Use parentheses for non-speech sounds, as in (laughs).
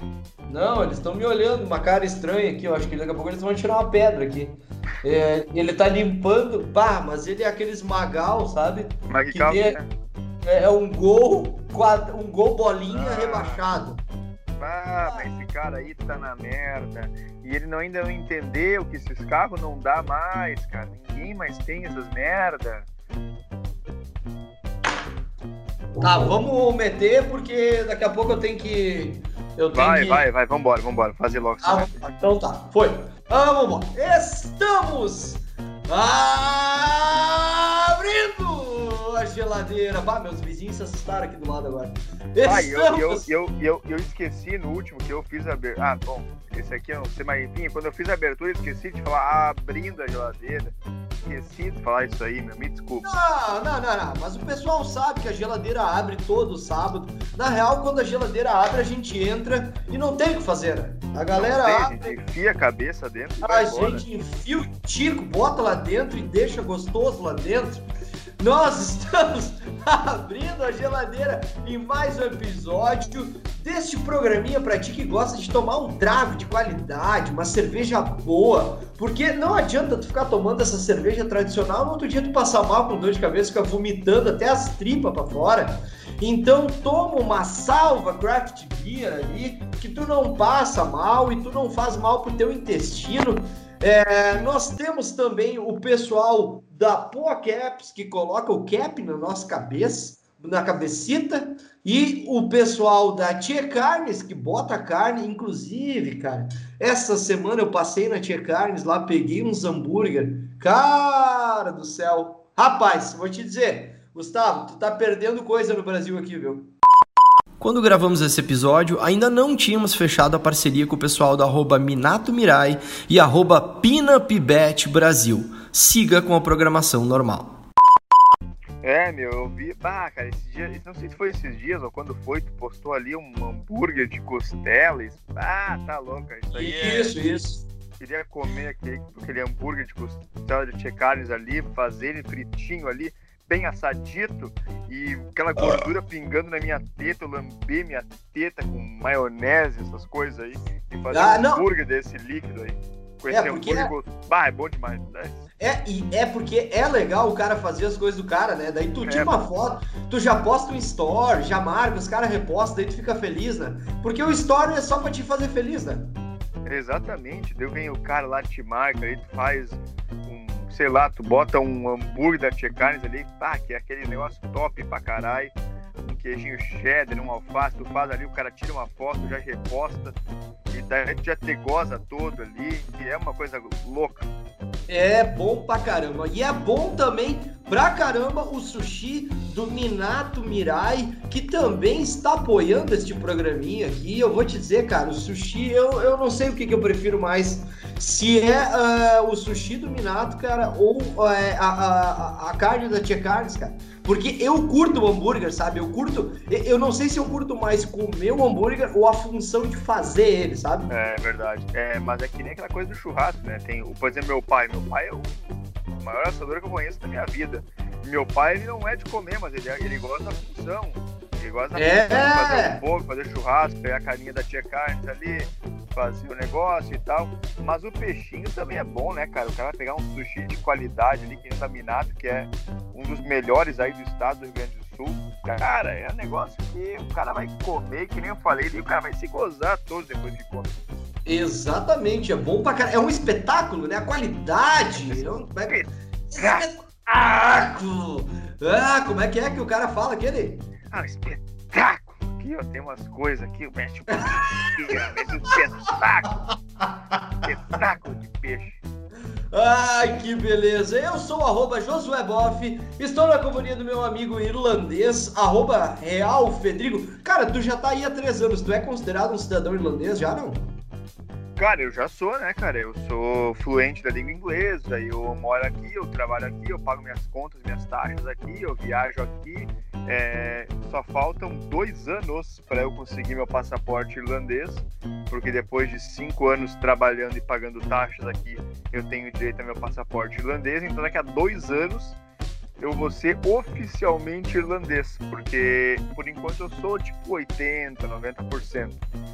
Não, eles estão me olhando, uma cara estranha aqui. Eu acho que daqui a pouco eles vão tirar uma pedra aqui. É, ele tá limpando. Bah, mas ele é aqueles magal, sabe? Magical, é, né? é, um gol, um gol bolinha ah. rebaixado. Ah, mas esse cara aí tá na merda. E ele não, ainda não entendeu que esses carros não dá mais, cara. Ninguém mais tem essas merda. Tá, vamos meter porque daqui a pouco eu tenho que. Eu tenho vai, que... vai, vai, vambora, vambora. Fazer logo. Ah, então tá, foi. Ah, vamos embora. Estamos abrindo a geladeira. Bah, meus vizinhos se assustaram aqui do lado agora. Vai, eu, eu, eu, eu, esqueci no último que eu fiz a abertura. Ah, bom, esse aqui eu não sei, mas enfim, quando eu fiz a abertura, eu esqueci de falar abrindo a geladeira. Esqueci de falar isso aí, meu, me desculpa. Não, não, não, não, mas o pessoal sabe que a geladeira abre todo sábado. Na real, quando a geladeira abre, a gente entra e não tem o que fazer, né? A galera tem, abre. A gente enfia a cabeça dentro. A gente enfia o tico, bota lá dentro e deixa gostoso lá dentro. Nós estamos (laughs) abrindo a geladeira em mais um episódio deste programinha para ti que gosta de tomar um trago de qualidade, uma cerveja boa, porque não adianta tu ficar tomando essa cerveja tradicional, no outro dia tu passar mal com dor de cabeça, ficar vomitando até as tripas para fora. Então toma uma salva craft beer ali, que tu não passa mal e tu não faz mal pro teu intestino. É, nós temos também o pessoal da Poa Caps, que coloca o cap na nossa cabeça, na cabecita, e o pessoal da Tia Carnes, que bota carne, inclusive, cara, essa semana eu passei na Tia Carnes lá, peguei uns hambúrguer, cara do céu. Rapaz, vou te dizer, Gustavo, tu tá perdendo coisa no Brasil aqui, viu? Quando gravamos esse episódio, ainda não tínhamos fechado a parceria com o pessoal da arroba Minato Mirai e arroba Pinupbet Brasil. Siga com a programação normal. É, meu, eu vi. Bah, cara, esses dias. Não sei se foi esses dias ou quando foi, tu postou ali um hambúrguer de costelas. Ah, tá louco, isso aí. É... Isso, isso. Queria comer aquele, aquele hambúrguer de costela de carnes ali, fazer ele fritinho ali bem assadito e aquela gordura pingando na minha teta, eu lamber minha teta com maionese, essas coisas aí, e fazer ah, um hambúrguer desse líquido aí. Com é, esse hambúrguer é... Bah, é bom demais. Né? É, e é porque é legal o cara fazer as coisas do cara, né? Daí tu tira é, uma foto, tu já posta um story, já marca, os caras repostam, daí tu fica feliz, né? Porque o story é só pra te fazer feliz, né? Exatamente. Daí vem o cara lá, te marca, aí tu faz um sei lá, tu bota um hambúrguer da Tia Carnes ali, pá, que é aquele negócio top pra caralho, um queijinho cheddar, um alface, tu faz ali, o cara tira uma foto, já reposta, e daí tu já te goza todo ali, que é uma coisa louca. É bom pra caramba. E é bom também pra caramba o sushi do Minato Mirai, que também está apoiando este programinha aqui. Eu vou te dizer, cara, o sushi, eu, eu não sei o que, que eu prefiro mais. Se é uh, o sushi do Minato, cara, ou uh, a, a, a, carne da Tia Carnes, cara. Porque eu curto o hambúrguer, sabe? Eu curto. Eu não sei se eu curto mais comer o hambúrguer ou a função de fazer ele, sabe? É verdade. É, mas é que nem aquela coisa do churrasco, né? Tem, por exemplo, meu pai. Meu pai é o maior assador que eu conheço da minha vida. Meu pai, ele não é de comer, mas ele, ele gosta da função. Ele gosta da é. função de fazer um fogo, fazer churrasco, pegar a carinha da tia Carnes ali, fazer o negócio e tal. Mas o peixinho também é bom, né, cara? O cara vai pegar um sushi de qualidade ali, que nem Minato, que é um dos melhores aí do estado do Rio Grande do Sul. Cara, é um negócio que o cara vai comer, que nem eu falei, e o cara vai se gozar todo depois de comer. Exatamente, é bom pra caralho. É um espetáculo, né? A qualidade. É um espetáculo. Ah, como é que é que o cara fala aquele? Ah, espetáculo. Aqui, ó, tem umas coisas aqui, mexe mexe um espetáculo. Espetáculo de peixe. Ai, que beleza! Eu sou o Josué Boff, estou na companhia do meu amigo irlandês, arroba Real Fedrigo. Cara, tu já tá aí há três anos, tu é considerado um cidadão irlandês já, não? Cara, eu já sou, né, cara? Eu sou fluente da língua inglesa, eu moro aqui, eu trabalho aqui, eu pago minhas contas, minhas taxas aqui, eu viajo aqui. É, só faltam dois anos para eu conseguir meu passaporte irlandês, porque depois de cinco anos trabalhando e pagando taxas aqui, eu tenho direito ao meu passaporte irlandês. Então, daqui a dois anos, eu vou ser oficialmente irlandês, porque por enquanto eu sou tipo 80, 90%.